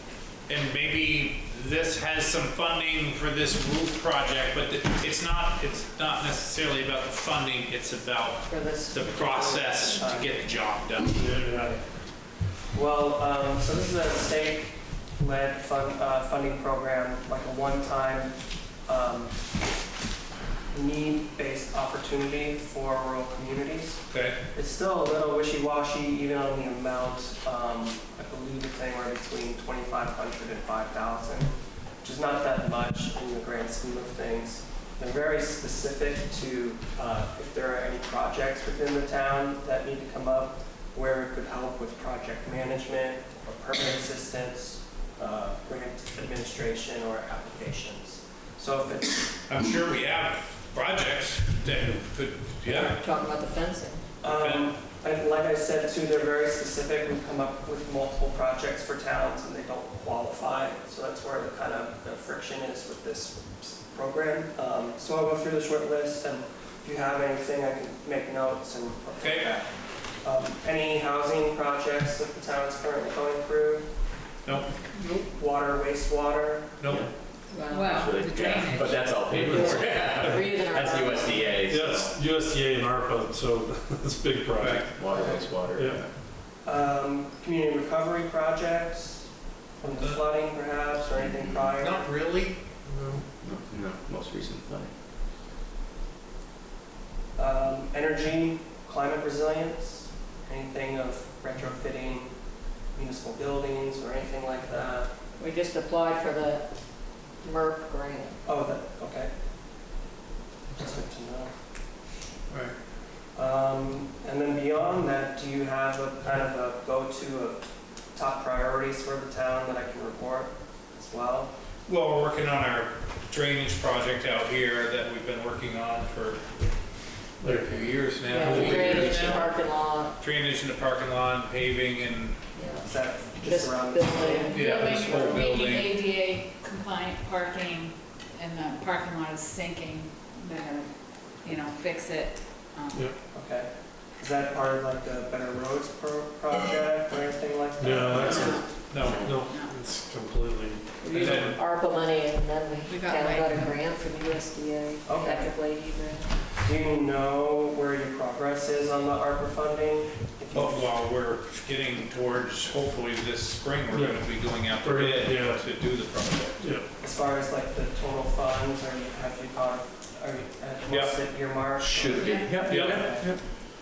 and maybe this has some funding for this roof project, but th- it's not, it's not necessarily about the funding, it's about for this. the process to get the job done. Right. Well, um, so this is a state-led fun, uh, funding program, like a one-time, um, need-based opportunity for rural communities. Okay? It's still a little wishy-washy even on the amount, um, I believe it's anywhere between 2,500 and 5,000, which is not that much in the grand scheme of things. They're very specific to, uh, if there are any projects within the town that need to come up, where it could help with project management, or permit assistance, uh, grant administration, or applications. So if it's I'm sure we have projects that could, yeah, Talking about the fencing. Um, and like I said too, they're very specific. We've come up with multiple projects for towns and they don't qualify. So that's where the kind of the friction is with this s- program. Um, so I'll go through the short list and if you have anything, I can make notes and. Okay. Um, any housing projects that the town is currently going through? No. Water, wastewater? no, Wow, the drainage. But that's all paid for. We're using our That's own. USDA. Yes, so- USDA and ARPA, so it's a big project. Water, wastewater. Yeah. Um, community recovery projects from the Uh, flooding perhaps or anything prior? not really. No, No, most recent thing. Um, energy, climate resilience, anything of retrofitting municipal buildings or anything like that? We just applied for the MERP grant. Oh, that, okay. That's good to know. Right. Um, and then beyond that, do you have a kind of a go-to of top priorities for the town that I can report as well? Well, we're working on our drainage project out here that we've been working on for a few years now. Yeah, the Few years drainage, the now. parking lot, Drainage in the parking lot, paving and, Is that this just around the building. yeah, this whole Making building. ADA compliant parking, and the parking lot is sinking, they're gonna, you know, fix it. um, Yeah. Okay. Is that part of like the Better Roads pro- project or anything like that? Yeah, that's, No, no, no. it's completely, We're using And then- ARPA money and then we We got kind of got a like- grant from the USDA, Okay. electric lady grant. Do you know where your progress is on the ARPA funding? If you- But while we're getting towards, hopefully this spring, we're gonna be going out to We're gonna- bid yeah. to do the project. yeah. As far as like the total funds, or you- have you got, are you, at Yep. what's it earmarked? Should be. Yeah. Yep, yep, yep.